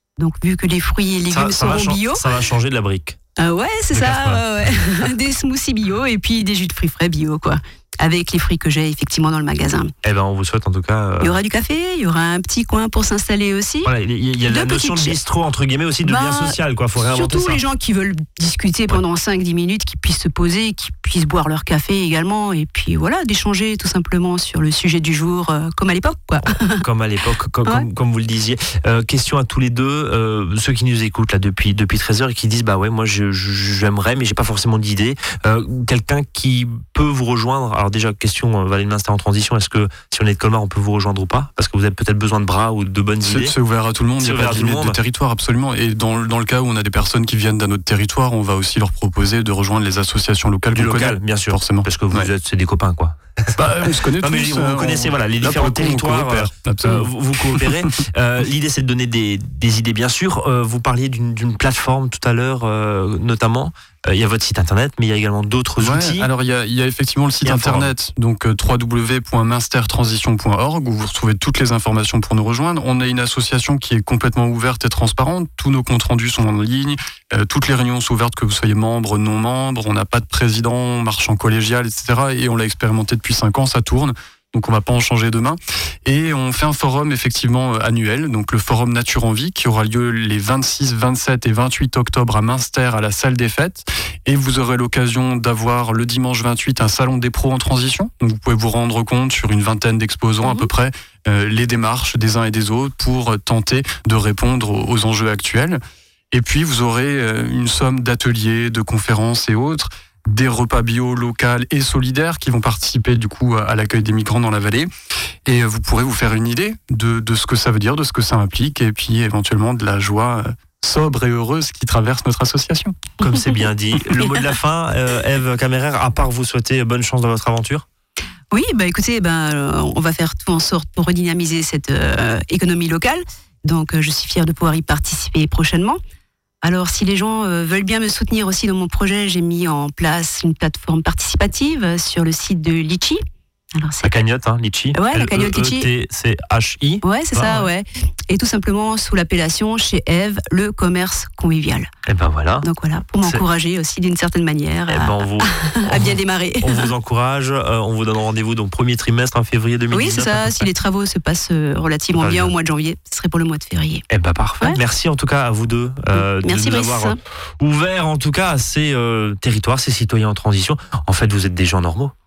Donc vu que les fruits et légumes Ça, ça va seront chan- bio, ça va changer de la brique. euh, ouais, c'est ça. ouais. des smoothies bio et puis des jus de fruits frais bio, quoi. Avec les fruits que j'ai effectivement dans le magasin. Eh ben, on vous souhaite en tout cas. euh, Il y aura du café, il y aura un petit coin pour s'installer aussi. Voilà, il y a, il y a la notion de bistrot entre guillemets aussi de Bah, lien social quoi. Faut Surtout ça. les gens qui veulent discuter pendant 5-10 minutes, qui puissent se poser, qui puissent boire leur café également, et puis voilà, d'échanger tout simplement sur le sujet du jour, euh, comme à l'époque, quoi. comme à l'époque, comme, Ouais. comme, comme vous le disiez. Euh, question à tous les deux, ceux qui nous écoutent là depuis depuis 13 heures et qui disent bah ouais moi j'aimerais mais j'ai pas forcément d'idée. Quelqu'un qui peut vous rejoindre. Alors déjà question euh, Valérie Minster en transition. Est-ce que si on est de Colmar on peut vous rejoindre ou pas? Parce que vous avez peut-être besoin de bras ou de bonnes idées. c'est ouvert à tout le monde, il n'y a pas de limite de territoire, absolument. Et dans, dans le cas où on a des personnes qui viennent d'un autre territoire, on va aussi leur proposer de rejoindre les associations locales Du local, connaît, bien sûr. forcément. Parce que vous Ouais. êtes c'est des copains quoi. Bah, on se connaît Non, mais tous. vous euh, connaissez, on- voilà, les là, différents le coup, territoires, coopère, Euh, vous, vous coopérez. Euh, L'idée, c'est de donner des, des idées, bien sûr. Euh, vous parliez d'une plateforme tout à l'heure, euh, notamment. Euh, Il y a votre site internet, mais il y a également d'autres Ouais, outils. alors il y, a, il y a effectivement le site forum. internet, donc euh, www.minstertransition.org où vous retrouvez toutes les informations pour nous rejoindre. On a une association qui est complètement ouverte et transparente. Tous nos comptes rendus sont en ligne. Euh, toutes les réunions sont ouvertes, que vous soyez membre, non membre. On n'a pas de président, en collégial, etc. Et on l'a expérimenté depuis 5 ans, ça tourne. Donc on va pas en changer demain. Et on fait un forum effectivement euh, annuel, donc le forum Nature en Vie, qui aura lieu les 26, 27 et 28 octobre à Münster à la salle des fêtes. Et vous aurez l'occasion d'avoir le dimanche 28 un salon des pros en transition. Donc vous pouvez vous rendre compte sur une vingtaine d'exposants à Mhm. peu près euh, les démarches des uns et des autres pour euh, tenter de répondre aux, aux enjeux actuels. Et puis vous aurez une somme d'ateliers, de conférences et autres des repas bio locaux et solidaires qui vont participer du coup à l'accueil des migrants dans la vallée. Et euh, vous pourrez vous faire une idée de, de ce que ça veut dire, de ce que ça implique, et puis éventuellement de la joie euh, sobre et heureuse qui traverse notre association. Comme c'est bien dit. Le mot de la fin, euh, Eve Caméraire, à part vous souhaiter bonne chance dans votre aventure. Oui, bah écoutez, ben, euh, on va faire tout en sorte pour redynamiser cette euh, économie locale. Donc, euh, je suis fière de pouvoir y participer prochainement. Alors, si les gens euh, veulent bien me soutenir aussi dans mon projet, j'ai mis en place une plateforme participative sur le site de Litchi. Alors, c'est La cagnotte, hein, Litchi. Ouais, la cagnotte Litchi. L-E-E-T-C-H-I. Ouais, c'est Ah, ça, ouais. ouais. Et tout simplement sous l'appellation chez Eve, le commerce convivial. Et ben voilà. Donc voilà, pour C'est- m'encourager aussi d'une certaine manière Eh à, ben vous, à bien démarrer. on vous encourage. euh, on vous donne rendez-vous donc premier trimestre en février 2019. Oui, c'est ça. Si les travaux se passent euh, relativement bien bien. au mois de janvier, ce serait pour le mois de février. Eh ben parfait. Ouais. Merci en tout cas à vous deux euh, Merci, de nous avoir euh, ouvert en tout cas à ces euh, territoires, ces citoyens en transition. En fait, vous êtes des gens normaux.